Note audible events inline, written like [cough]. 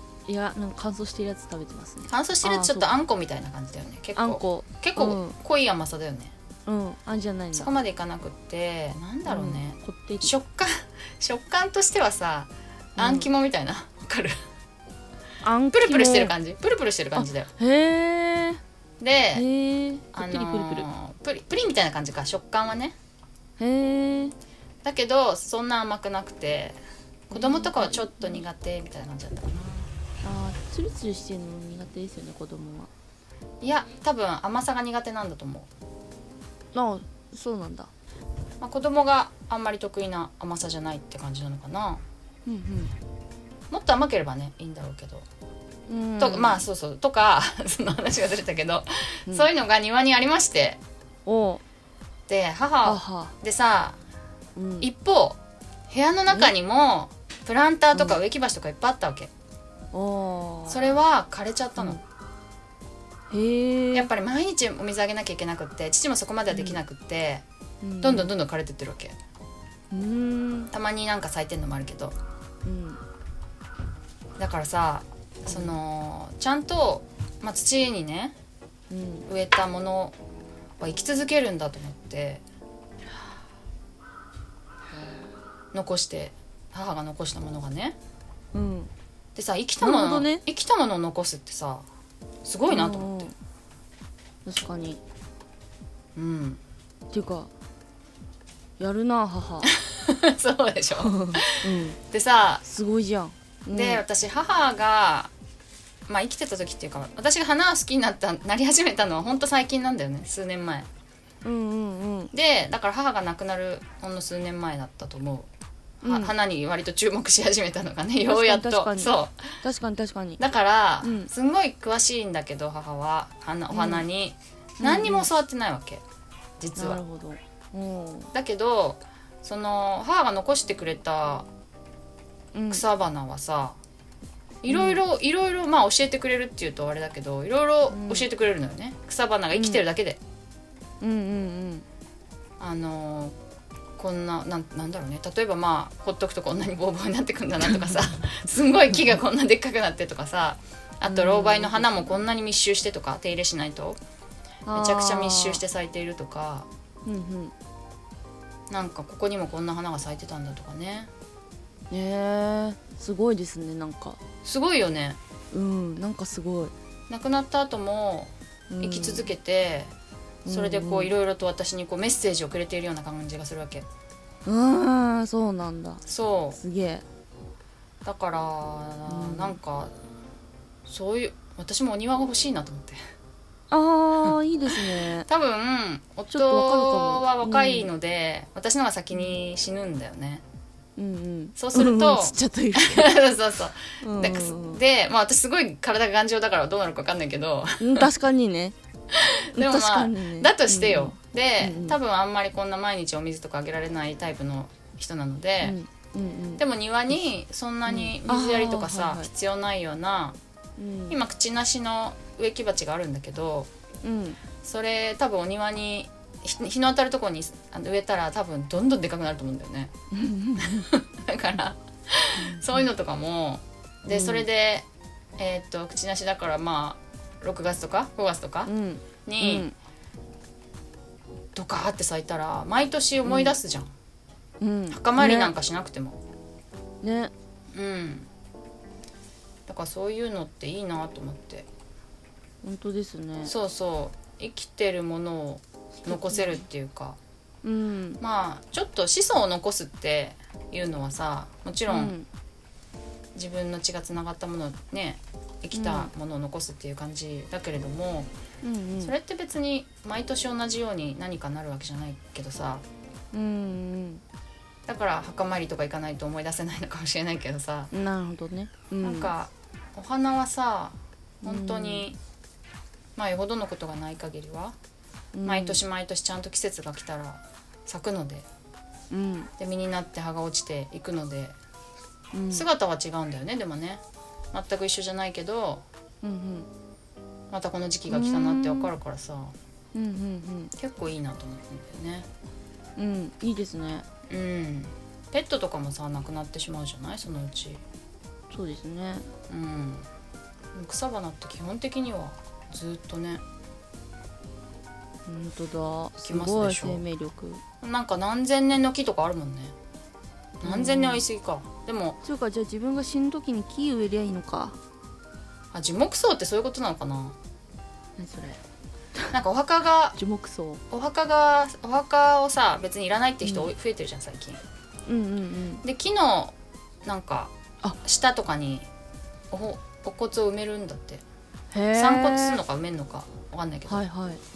いやなんか乾燥してるやつ食べてますね乾燥してるやつちょっあとーあんこみたいな感じだよね結あん構こ結う構ん濃い甘さだよね、うんあんじゃないんだそこまでいかなくってなんだろうね、んこってり食感食感としてはさあん肝みたいな、わかるあんプルプルしてるか感じプルプルしてる感じだよへえで、へえこあのってりプルプループリプリンみたいな感じか食感はねへえだけどそんな甘くなくて子供とかはちょっと苦手みたいな感じだったかなあーツルツルしてるの苦手ですよね子供はいや多分甘さが苦手なんだと思あそうなんだう、まあ、子供があんまり得意な甘さじゃないって感じなのかなうんもっと甘ければねいいんだろうけど、うんとまあそうそうとか [laughs] その話がずれたけど、うんそういうのが庭にありましておうであ母はでさうん一方部屋の中にもプランターとか植木鉢とかいっぱいあったわけ、おーそれは枯れちゃったの、へえやっぱり毎日お水あげなきゃいけなくって父もそこまではできなくって、どんどんどんどん枯れてってるわけうんうんたまになんか咲いてんのもあるけどうんだからさそのちゃんと、まあ、土にねうん植えたものは生き続けるんだと思って残して母が残したものがねうんでさ生きたもなるほの、どね生きたものを残すってさすごいなと思ってうん確かにうん、 [laughs] っていうかやるな [laughs] 母そうでしょうんでさすごいじゃん、うん、で私母がまあ生きてた時っていうか私が花を好きになったなり始めたのはほんと最近なんだよね数年前うんうんうんでだから母が亡くなるほんの数年前だったと思う、はうん花に割と注目し始めたのがね確かにようやっと確かにそう確かに確かにだから、うんすんごい詳しいんだけど母は花お花に、うん何にも教わってないわけ実なるは。ほどうんだけどその母が残してくれたうん草花はさ、いろいろいろいろまあ教えてくれるっていうとあれだけどいろいろうん教えてくれるのよね草花が生きてるだけで、うんうんあのーこんななんなんだろうね例えばまあほっとくとこんなにボーボーになってくんだなとか [laughs] さすんごい木がこんなでっかくなってとかさあと老梅の花もこんなに密集してとか手入れしないとめちゃくちゃ密集して咲いているとかうんうんなんかここにもこんな花が咲いてたんだとかねへえすごいですねなんかすごいよねうんなんかすごい、亡くなった後もうん生き続けて、それでこうんううんいろいろと私にこうメッセージをくれているような感じがするわけうーんそうなんだそすげえうだから、うんなんかそういう私もお庭が欲しいなと思ってあ [laughs] ーいいですね多分ち夫ょっとわかるかもは若いので、私の方が先に死ぬんだよねうんうんそうするとんんちっちゃという [laughs] そうそう、うんだからでまあ私すごい体が頑丈だからどうなるか分かんないけどうん確かにね [laughs] でも確まかあ、にねだとしてよ、で、うんうん多分あんまりこんな毎日お水とかあげられないタイプの人なのうんで、うんうんでも庭にそんなに水やりとかさ、うんあーはいはい必要ないようなうん今口なしの植木鉢があるんだけどうんそれ多分お庭にひ日の当たるとこにあの植えたら多分どんどんでかくなると思うんだよねだからそういうのとかもでうんそれで、えーっと口なしだからまあ6月とか5月とかうんに、ドカーって咲いたら毎年思い出すじゃん、うん墓参りなんかかしなくても、ねねうんだからそういうのっていいなと思って本当ですねそうそう生きてるものを残せるっていうかうんまあちょっと子孫を残すっていうのはさもちろうんん自分の血がつながったものをね生きたものを残すっていう感じだけれども、うんうんそれって別に毎年同じように何かなるわけじゃないけどさうんだから墓参りとか行かないと思い出せないのかもしれないけどさうんなるほどねななんかお花はさ本当に、まあよほどのことがない限りは、毎年毎年ちゃんと季節が来たら咲くのでうんで実になって葉が落ちていくのでうん姿は違うんだよねでもね全く一緒じゃないけどうんうんまたこの時期が来たなってわかるからさうんうん結構いいなと思ったんだよねうんうんいいですねうんペットとかもさなくなってしまうじゃないそのうちそうですねうん草花って基本的にはずっとね本当だすきますごでいしょ生命力なんか何千年の木とかあるもんね何千年は言い過ぎか、でもそうかじゃあ自分が死ぬ時に木植えりゃいいのかあ樹木葬ってそういうことなのかな [laughs] 何それなんかお墓が樹木葬お墓がお墓をさ別にいらないって人多い増えてるじゃん最近うんうんうんで木のなんかあ下とかにおほお骨を埋めるんだってへえ散骨するのか埋めるのかわかんないけど、はいはい